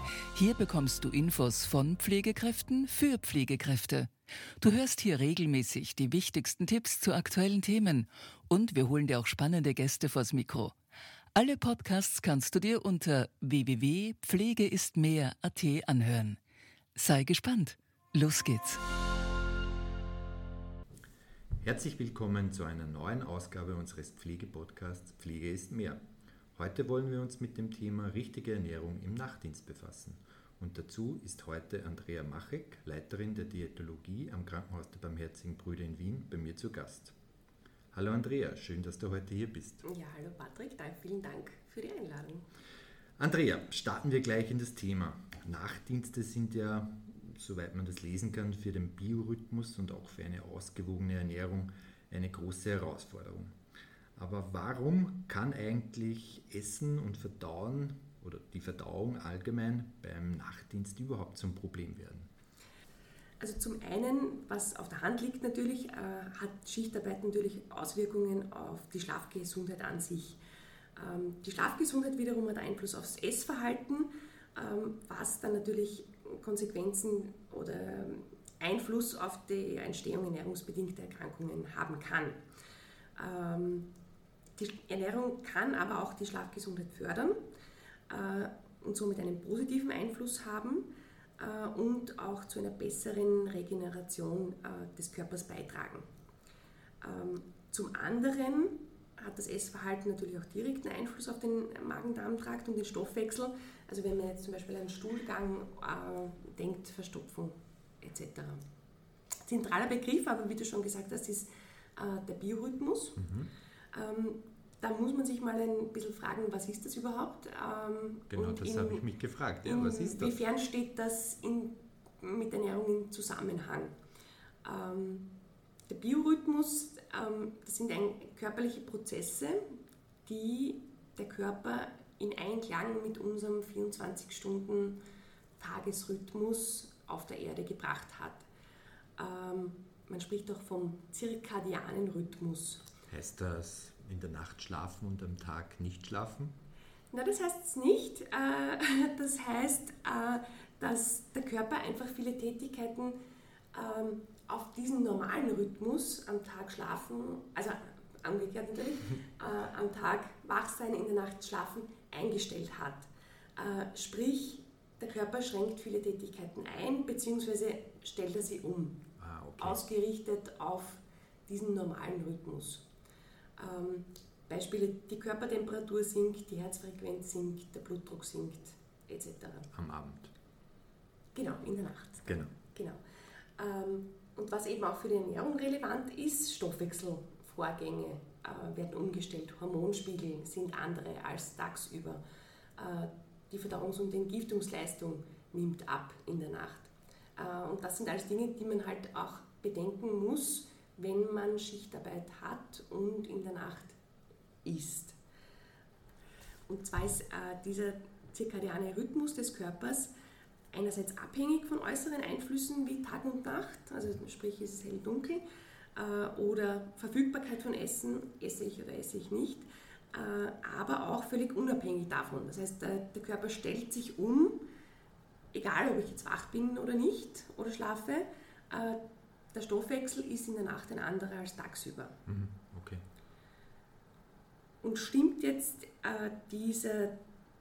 Hier bekommst du Infos von Pflegekräften für Pflegekräfte. Du hörst hier regelmäßig die wichtigsten Tipps zu aktuellen Themen und wir holen dir auch spannende Gäste vors Mikro. Alle Podcasts kannst du dir unter www.pflegeistmehr.at anhören. Sei gespannt. Los geht's. Herzlich willkommen zu einer neuen Ausgabe unseres Pflegepodcasts Pflege ist mehr. Heute wollen wir uns mit dem Thema richtige Ernährung im Nachtdienst befassen. Und dazu ist heute Andrea Machek, Leiterin der Diätologie am Krankenhaus der Barmherzigen Brüder in Wien, bei mir zu Gast. Hallo Andrea, schön, dass du heute hier bist. Ja, hallo Patrick, vielen Dank für die Einladung. Andrea, starten wir gleich in das Thema. Nachtdienste sind ja soweit man das lesen kann, für den Biorhythmus und auch für eine ausgewogene Ernährung eine große Herausforderung. Aber warum kann eigentlich Essen und Verdauen oder die Verdauung allgemein beim Nachtdienst überhaupt zum Problem werden? Also zum einen, was auf der Hand liegt natürlich, äh, hat Schichtarbeit natürlich Auswirkungen auf die Schlafgesundheit an sich. Ähm, die Schlafgesundheit wiederum hat Einfluss aufs Essverhalten, ähm, was dann natürlich Konsequenzen oder Einfluss auf die Entstehung ernährungsbedingter Erkrankungen haben kann. Ähm, die Ernährung kann aber auch die Schlafgesundheit fördern äh, und somit einen positiven Einfluss haben äh, und auch zu einer besseren Regeneration äh, des Körpers beitragen. Ähm, zum anderen hat das Essverhalten natürlich auch direkten Einfluss auf den Magen-Darm-Trakt und den Stoffwechsel. Also wenn man jetzt zum Beispiel an Stuhlgang äh, denkt, Verstopfung etc. Zentraler Begriff, aber wie du schon gesagt hast, ist äh, der Biorhythmus. Mhm. Ähm, da muss man sich mal ein bisschen fragen, was ist das überhaupt? Ähm, genau, das habe ich mich gefragt. Ja, was ist das? Inwiefern steht das in, mit Ernährung in Zusammenhang? Ähm, der Biorhythmus, ähm, das sind körperliche Prozesse, die der Körper in Einklang mit unserem 24-Stunden-Tagesrhythmus auf der Erde gebracht hat. Ähm, man spricht auch vom zirkadianen Rhythmus. Heißt das in der Nacht schlafen und am Tag nicht schlafen? Na, das heißt es nicht. Äh, das heißt, äh, dass der Körper einfach viele Tätigkeiten ähm, auf diesen normalen Rhythmus am Tag schlafen, also umgekehrt natürlich, äh, am Tag wach sein, in der Nacht schlafen, eingestellt hat. Äh, sprich, der Körper schränkt viele Tätigkeiten ein, beziehungsweise stellt er sie um. Ah, okay. Ausgerichtet auf diesen normalen Rhythmus. Ähm, Beispiele, die Körpertemperatur sinkt, die Herzfrequenz sinkt, der Blutdruck sinkt, etc. Am Abend. Genau, in der Nacht. Genau. genau. Was eben auch für die Ernährung relevant ist, Stoffwechselvorgänge äh, werden umgestellt, Hormonspiegel sind andere als tagsüber. Äh, die Verdauungs- und Entgiftungsleistung nimmt ab in der Nacht. Äh, und das sind alles Dinge, die man halt auch bedenken muss, wenn man Schichtarbeit hat und in der Nacht isst. Und zwar ist dieser zirkadiane Rhythmus des Körpers einerseits abhängig von äußeren Einflüssen wie Tag und Nacht, also sprich ist es hell-dunkel, äh, oder Verfügbarkeit von Essen, esse ich oder esse ich nicht, äh, aber auch völlig unabhängig davon. Das heißt, der, der Körper stellt sich um, egal ob ich jetzt wach bin oder nicht oder schlafe, äh, der Stoffwechsel ist in der Nacht ein anderer als tagsüber. Mhm, okay. Und stimmt jetzt äh, dieser